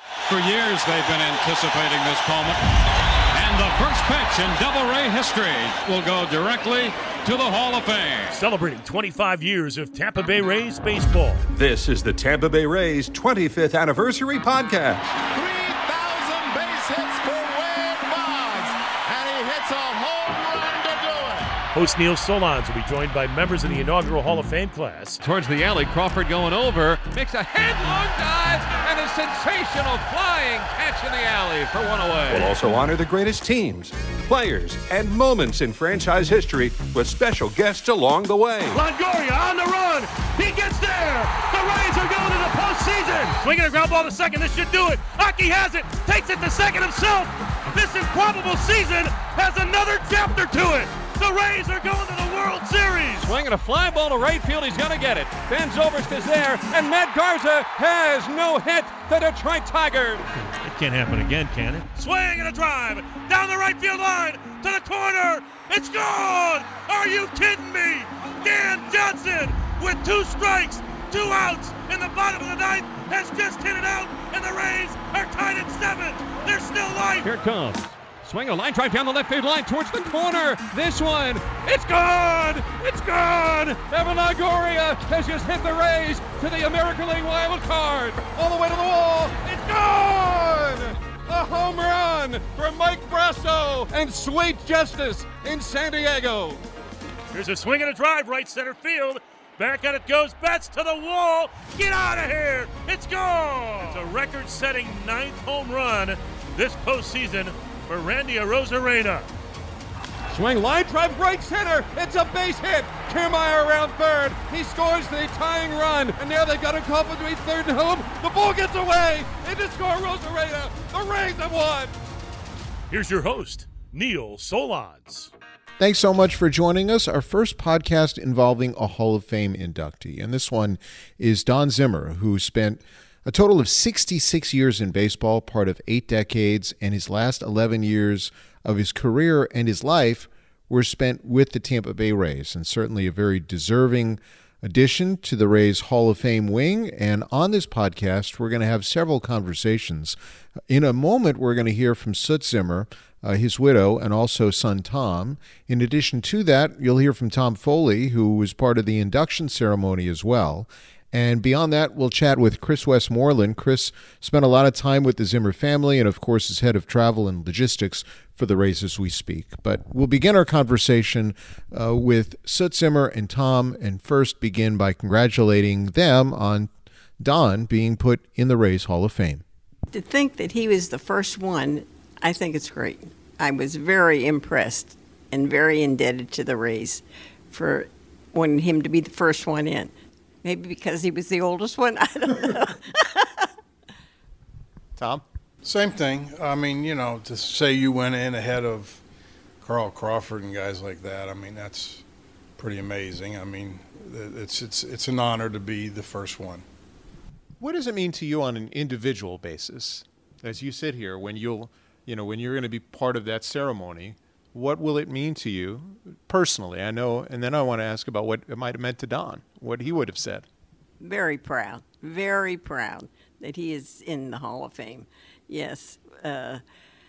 For years, they've been anticipating this moment. And the first pitch in Devil Ray history will go directly to the Hall of Fame. Celebrating 25 years of Tampa Bay Rays baseball. This is the Tampa Bay Rays 25th anniversary podcast. Host Neil Solondz will be joined by members of the inaugural Hall of Fame class. towards the alley. Crawford going over, makes a headlong dive, and a sensational flying catch in the alley for one away. We'll also honor the greatest teams, players, and moments in franchise history with special guests along the way. Longoria on the run. He gets there. The Rays are going to the postseason. Swinging a ground ball to second. This should do it. Aki has it. Takes it to second himself. This improbable season has another chapter to it. The Rays are going to the World Series. Swinging a fly ball to right field, he's going to get it. Ben Zobrist is there, and Matt Garza has no hit. The Detroit Tigers. It can't happen again, can it? Swing and a drive down the right field line to the corner. It's gone. Are you kidding me? Dan Johnson with two strikes, two outs in the bottom of the ninth has just hit it out, and the Rays are tied at seven. There's still life. Here it comes. Swing a line drive down the left field line towards the corner. This one, it's gone! It's gone! Evan Longoria has just hit the Rays to the American League wild card. All the way to the wall. It's gone! A home run for Mike Brosseau and sweet justice in San Diego. Here's a swing and a drive, right center field. Back at it goes, bats to the wall. Get out of here! It's gone! It's a record-setting ninth home run this postseason for Randy Arozarena. Swing line drive right center. It's a base hit. Kiermaier around third. He scores the tying run. And now they've got a call between third and home. The ball gets away. Into score Arozarena. The Rays have won. Here's your host, Neil Solondz. Thanks so much for joining us. Our first podcast involving a Hall of Fame inductee. And this one is Don Zimmer, who spent a total of 66 years in baseball, part of eight decades, and his last 11 years of his career and his life were spent with the Tampa Bay Rays, and certainly a very deserving addition to the Rays Hall of Fame wing. And on this podcast, we're going to have several conversations. In a moment, we're going to hear from Soot Zimmer, uh, his widow, and also son Tom. In addition to that, you'll hear from Tom Foley, who was part of the induction ceremony as well. And beyond that, we'll chat with Chris Westmoreland. Chris spent a lot of time with the Zimmer family and, of course, is head of travel and logistics for the Rays as we speak. But we'll begin our conversation uh, with Soot Zimmer and Tom, and first begin by congratulating them on Don being put in the Rays Hall of Fame. To think that he was the first one, I think it's great. I was very impressed and very indebted to the Rays for wanting him to be the first one in. Maybe because he was the oldest one. I don't know. Tom? Same thing. I mean, you know, to say you went in ahead of Carl Crawford and guys like that, I mean, that's pretty amazing. I mean, it's it's it's an honor to be the first one. What does it mean to you on an individual basis as you sit here when you'll, you know, when you're going to be part of that ceremony? What will it mean to you personally? I know, and then I want to ask about what it might have meant to Don, what he would have said. very proud, very proud that he is in the Hall of Fame. Yes. Uh,